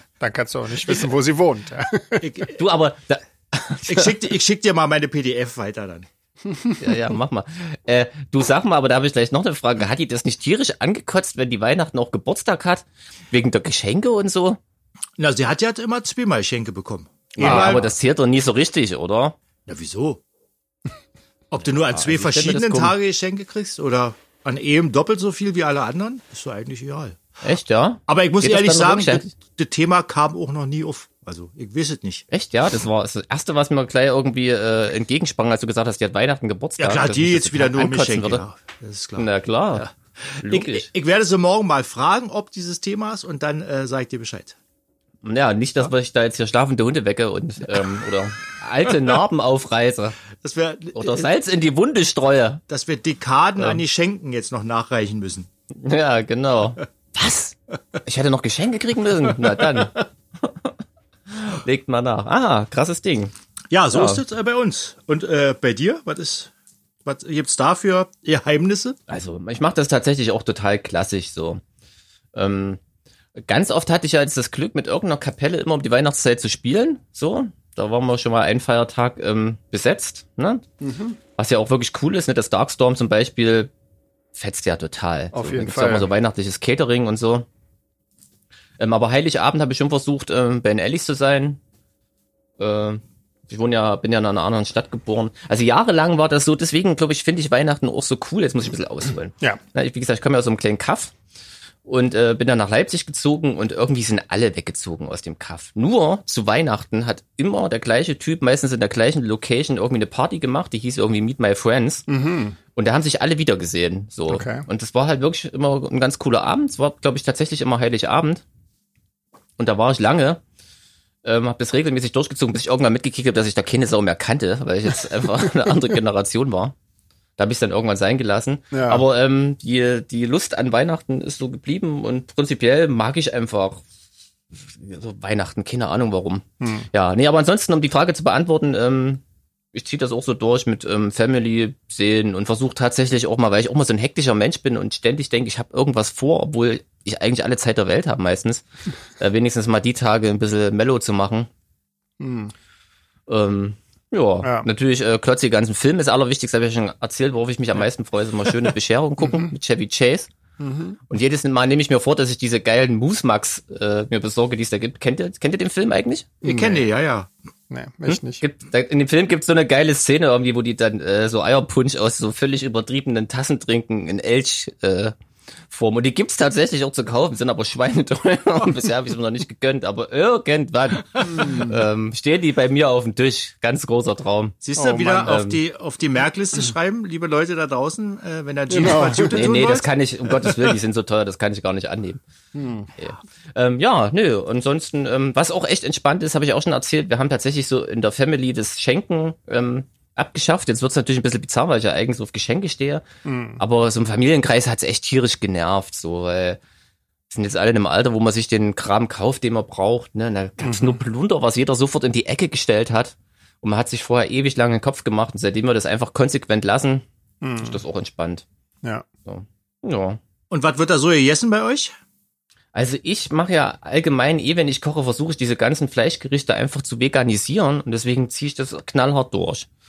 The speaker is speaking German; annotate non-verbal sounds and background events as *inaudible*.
Dann kannst du auch nicht wissen, wo sie wohnt. Ja. Ich, Du, aber, da, ich, schick, dir- ich schick dir mal meine PDF weiter dann. ja, ja, mach mal. Äh, du sag mal, aber da habe ich gleich noch eine Frage. Hat die das nicht tierisch angekotzt, wenn die Weihnachten auch Geburtstag hat? Wegen der Geschenke und so? Na, sie hat ja immer zweimal Geschenke bekommen. Ja, Einmal- Ah, aber das zählt doch nie so richtig, oder? Na, wieso? *laughs* Ob du nur an zwei wie stellt also mir das verschiedenen dumm? Tage Geschenke kriegst oder an eben doppelt so viel wie alle anderen, ist doch eigentlich egal. Echt, ja? Aber ich muss Geht das ehrlich dann sagen, rückständig? das, das Thema kam auch noch nie auf. Also, ich weiß es nicht. Echt, ja? Das war das Erste, was mir gleich irgendwie äh, entgegensprang, als du gesagt hast, die hat Weihnachten Geburtstag. Ja, klar, dass die mich das jetzt wieder nur total um ankotzen Geschenke. würde. Ja, das ist klar. Na klar. Ich, Logisch. ich, ich werde sie morgen mal fragen, ob dieses Thema ist und dann äh, sage ich dir Bescheid. ja, nicht, dass ich da jetzt hier schlafende Hunde wecke und ähm, oder *laughs* alte Narben aufreiße Dass wir, oder Ähm. Salz in die Wunde streue. äh, dass wir Dekaden an die Schenken jetzt noch nachreichen müssen. Ja, genau. Was? Ich hätte noch Geschenke kriegen müssen. Na dann. Legt mal nach. Ah, krasses Ding. Ja, so Ja. ist es äh, bei uns. Und äh, bei dir, was ist, was gibt's da für Geheimnisse? Also, ich mache das tatsächlich auch total klassisch so. Ähm, ganz oft hatte ich ja jetzt das Glück, mit irgendeiner Kapelle immer um die Weihnachtszeit zu spielen. So, da waren wir schon mal einen Feiertag ähm, besetzt. Ne? Mhm. Was ja auch wirklich cool ist, ne? das Darkstorm zum Beispiel fetzt ja total. Auf so, jeden da gibt's Fall. auch mal so weihnachtliches Catering und so. Ähm, aber Heiligabend habe ich schon versucht, ähm, Ben Ellis zu sein. Ähm, ich wohne ja, bin ja in einer anderen Stadt geboren. Also jahrelang war das so, deswegen glaube ich, finde ich Weihnachten auch so cool. Jetzt muss ich ein bisschen ausholen. Ja. Na, ich, wie gesagt, ich komme ja aus einem kleinen Kaff und äh, bin dann nach Leipzig gezogen und irgendwie sind alle weggezogen aus dem Kaff. Nur zu Weihnachten hat immer der gleiche Typ, meistens in der gleichen Location, irgendwie eine Party gemacht, die hieß irgendwie Meet My Friends. Und da haben sich alle wieder gesehen. So. Mhm. Okay. Und das war halt wirklich immer ein ganz cooler Abend. Es war, glaube ich, tatsächlich immer Heiligabend. Und da war ich lange. Ähm, habe das regelmäßig durchgezogen, bis ich irgendwann mitgekriegt habe, dass ich da keine Sau mehr kannte, weil ich jetzt einfach eine andere Generation war. Da habe ich dann irgendwann sein gelassen. Ja. Aber ähm, die, die Lust an Weihnachten ist so geblieben und prinzipiell mag ich einfach so Weihnachten, keine Ahnung warum. Ja, nee, aber ansonsten, um die Frage zu beantworten, ähm, ich ziehe das auch so durch mit ähm, Family sehen und versuche tatsächlich auch mal, weil ich auch mal so ein hektischer Mensch bin und ständig denke, ich habe irgendwas vor, obwohl ich eigentlich alle Zeit der Welt habe meistens, äh, wenigstens mal die Tage ein bisschen mellow zu machen. Ähm, ja, Ja. natürlich äh, klotz die ganzen Filme. Das Allerwichtigste habe ich ja schon erzählt, worauf ich mich am meisten freue, ist immer schöne Bescherung gucken mit Chevy Chase. Und jedes Mal nehme ich mir vor, dass ich diese geilen Moosmax äh, mir besorge, die es da gibt. Kennt ihr, kennt ihr den Film eigentlich? Ich kenne die, ja, ja. Nee, ich nicht. Gibt, da, in dem Film gibt es so eine geile Szene irgendwie, wo die dann äh, so Eierpunsch aus so völlig übertriebenen Tassen trinken in Elch äh, Form. Und die gibt's tatsächlich auch zu kaufen, sind aber schweineteuer. *laughs* Und bisher habe ich es mir noch nicht gegönnt, aber irgendwann ähm, stehen die bei mir auf dem Tisch. Ganz großer Traum. Siehst du, Oh wieder Mann, auf, ähm. die, auf die Merkliste schreiben, liebe Leute da draußen, äh, wenn der Jeans Genau. mal Tüte Nee, tun nee, wollt. das kann ich, um Gottes Willen, die sind so teuer, das kann ich gar nicht annehmen. Ja. Ähm, ja, nö, ansonsten, ähm, was auch echt entspannt ist, habe ich auch schon erzählt, wir haben tatsächlich so in der Family das Schenken ähm, abgeschafft. Jetzt wird's natürlich ein bisschen bizarr, weil ich ja eigentlich so auf Geschenke stehe. Aber so im Familienkreis hat's echt tierisch genervt, so, weil wir sind jetzt alle in einem Alter, wo man sich den Kram kauft, den man braucht. Ne? Und Da gab's nur Plunder, was jeder sofort in die Ecke gestellt hat. Und man hat sich vorher ewig lange den Kopf gemacht und seitdem wir das einfach konsequent lassen, ist das auch entspannt. Ja. So. Ja. Und was wird da so gegessen bei euch? Also ich mache ja allgemein, eh wenn ich koche, versuche ich diese ganzen Fleischgerichte einfach zu veganisieren und deswegen ziehe ich das knallhart durch.